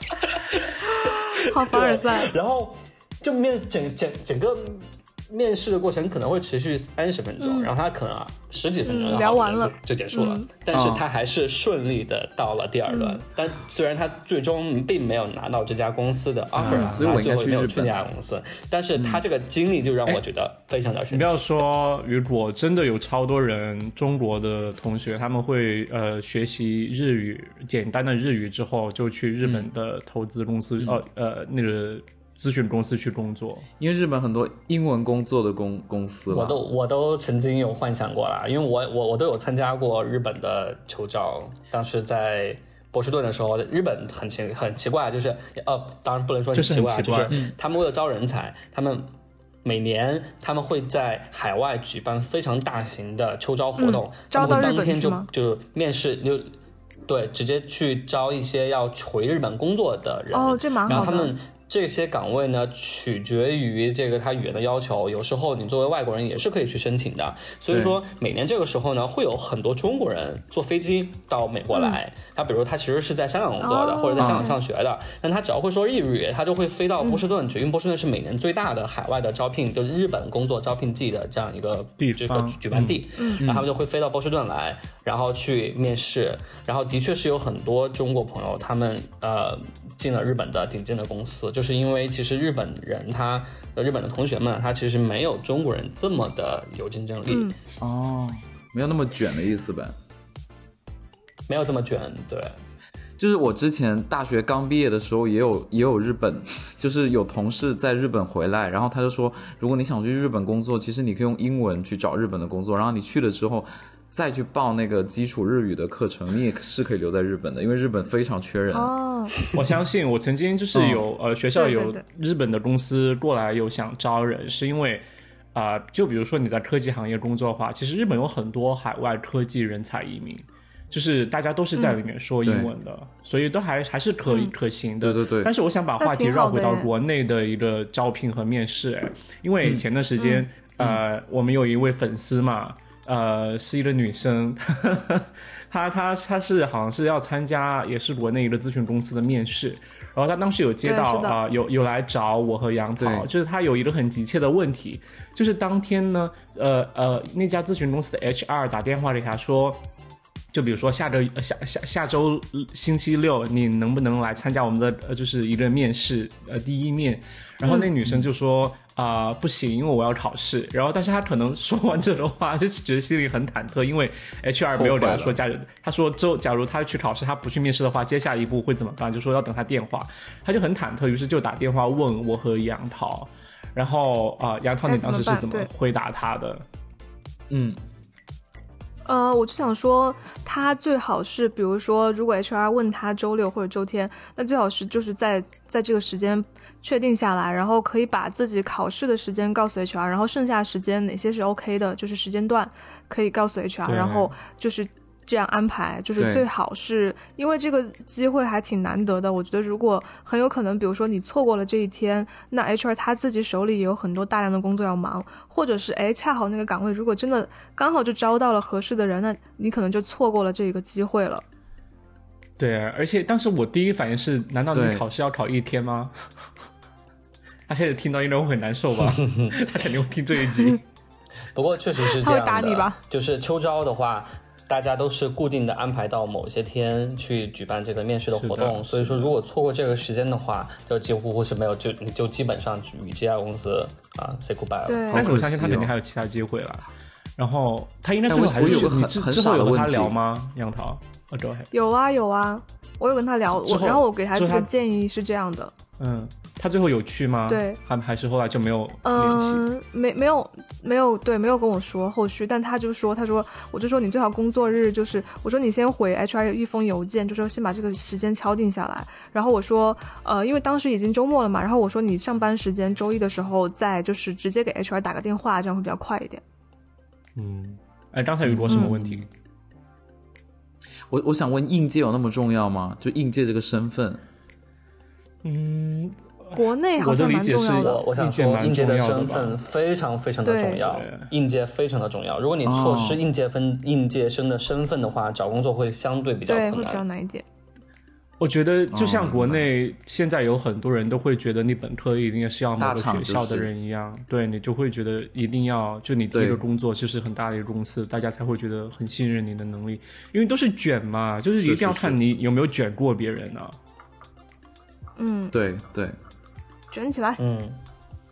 好凡尔赛， 然后就面整整整个面试的过程可能会持续三十分钟，然后他可能啊十几分嗯钟、然后聊完就了嗯就结束了，但是他还是顺利的到了第二轮，但虽然他最终并没有拿到这家公司的 offer，、啊嗯所以我应该最后去没有日去本哎那家公司，但是他这个经历就让我觉得非常的你神不奇。要说，如果真的有超多人中国的同学，他们会呃学习日语，简单的日语之后，就去日本的投资公嗯司，呃呃那个咨询公司去工 作。因为日本很多英文工作的公公司我嘛都，我都曾经有幻想过啦，因为我我我都有参加过日本的球招，当时在波士顿的时候，日本很奇很奇怪，就是呃，当然不能说就是很奇怪，奇就怪嗯是他们为了招人才，他们。每年他们会在海外举办非常大型的秋招活动，他嗯招们到会日当本天去就吗就面试就对，直接去招一些要回日本工作的人。哦这蛮好的然后他们这些岗位呢，取决于这个他语言的要求，有时候你作为外国人也是可以去申请的。所以说，每年这个时候呢，会有很多中国人坐飞机到美国来。他比如他其实是在香港工作的，哦或者在香港上学的，但他只要会说日语，他就会飞到波士顿去，因为波士顿是每年最大的海外的招聘，就是日本工作招聘季的这样一个地这个方嗯举办地，然后他们就会飞到波士顿来，然后去面试，然后的确是有很多中国朋友他们呃进了日本的顶尖的公司，就是因为其实日本人他呃日本的同学们他其实没有中国人这么的有竞争力，嗯哦，没有那么卷的意思呗。没有这么卷，对，就是我之前大学刚毕业的时候，也有也有日本，就是有同事在日本回来，然后他就说，如果你想去日本工作，其实你可以用英文去找日本的工作，然后你去了之后。再去报那个基础日语的课程，你也是可以留在日本的，因为日本非常缺人。哦，我相信，我曾经就是有、呃学校对哦对有对日本的公司过来有想招人，是因为啊、呃就比如说你在科技行业工作的话，其实日本有很多海外科技人才移民。就是大家都是在里面说嗯英文的，所以都还还是可、可行的。对对对但是我想把话题那挺好绕的回到耶国内的一个招聘和面试，哎，因嗯为前段时间、 呃，我们有一位粉丝嘛，呃，是一个女生，他他他是好像是要参加也是国内一个咨询公司的面试，然后他当时有接到对是的啊、有有来找我和杨桃，对就是他有一个很急切的问题，就是当天呢，呃呃，那家咨询公司的 HR 打电话给他说。就比如说下个呃下下下周呃星期六，你能不能来参加我们的呃就是一个面试呃第一面？然后嗯那女生就说啊、不行，因为我要考试。然后但是她可能说完这种话，就是觉得心里很忐忑，因为 HR 没有后悔聊了说假如她说之后假如她去考试，她不去面试的话，接下一步会怎么办？就说要等她电话，她就很忐忑，于是就打电话问我和杨桃。然后啊、杨桃，该你怎当么时是办怎么对回答她的？嗯，呃，我就想说，他最好是，比如说，如果 HR 问他周六或者周天，那最好是就是在在这个时间确定下来，然后可以把自己考试的时间告诉 HR，然后剩下时间哪些是 OK 的，就是时间段可以告诉 HR，对然后就是。这样安排就是对最好是，因为这个机会还挺难得的。我觉得如果很有可能，比如说你错过了这一天，那 HR 他自己手里也有很多大量的工作要忙，或者是哎，恰好那个岗位如果真的刚好就招到了合适的人，那你可能就错过了这个机会了。对，而且当时我第一反应是，难道你对考试要考一天吗？ 他现在听到应该会很难受 吧？他肯定会听这一集。嗯不过确实是他这会样的，打你吧就是秋招的话，大家都是固定的安排到某些天去举办这个面试的活是的动，所以说如果错过这个时间的话，就几乎是没有，就你就基本上与这家公司啊 say goodbye 了。对，但是我相信他肯定还有其他机会了。然后他应该最后还是哦但我有个你很之很之后傻的有和问他题聊吗？杨桃，呃、oh,，go ahead。有啊有啊，我有跟他聊，之我后然后我给他之这后个他建议是这样的，嗯，他最后有去吗？对，还还是后来就没有联系。嗯，没没有没有对没有跟我说后续，但他就说他说我就说你最好工作日就是我说你先回 HR 一封邮件，就说先把这个时间敲定下来，然后我说呃因为当时已经周末了嘛，然后我说你上班时间周一的时候再就是直接给 HR 打个电话，这样会比较快一点。嗯，哎，刚才有过什么问题？我我想问，应届有那么重要吗？就应届这个身份，嗯，国内好我的像理蛮解重要是的我。我想应届说，蛮应届重的要的身吧份非常非常的对重要对，应届非常的重要。如果你错失哦应届分、应届生的身份的话，找工作会相对比较对，困会比较难。难一点。我觉得就像哦国内现在有很多人都会觉得你本科一定是要某大个厂学校的就是人一样，对你就会觉得一定要就你第一对个工作就是很大的一个公司，大家才会觉得很信任你的能力，因为都是卷嘛，就是一定要是是看你有没有卷过别人啊。嗯，对对，卷起来。嗯，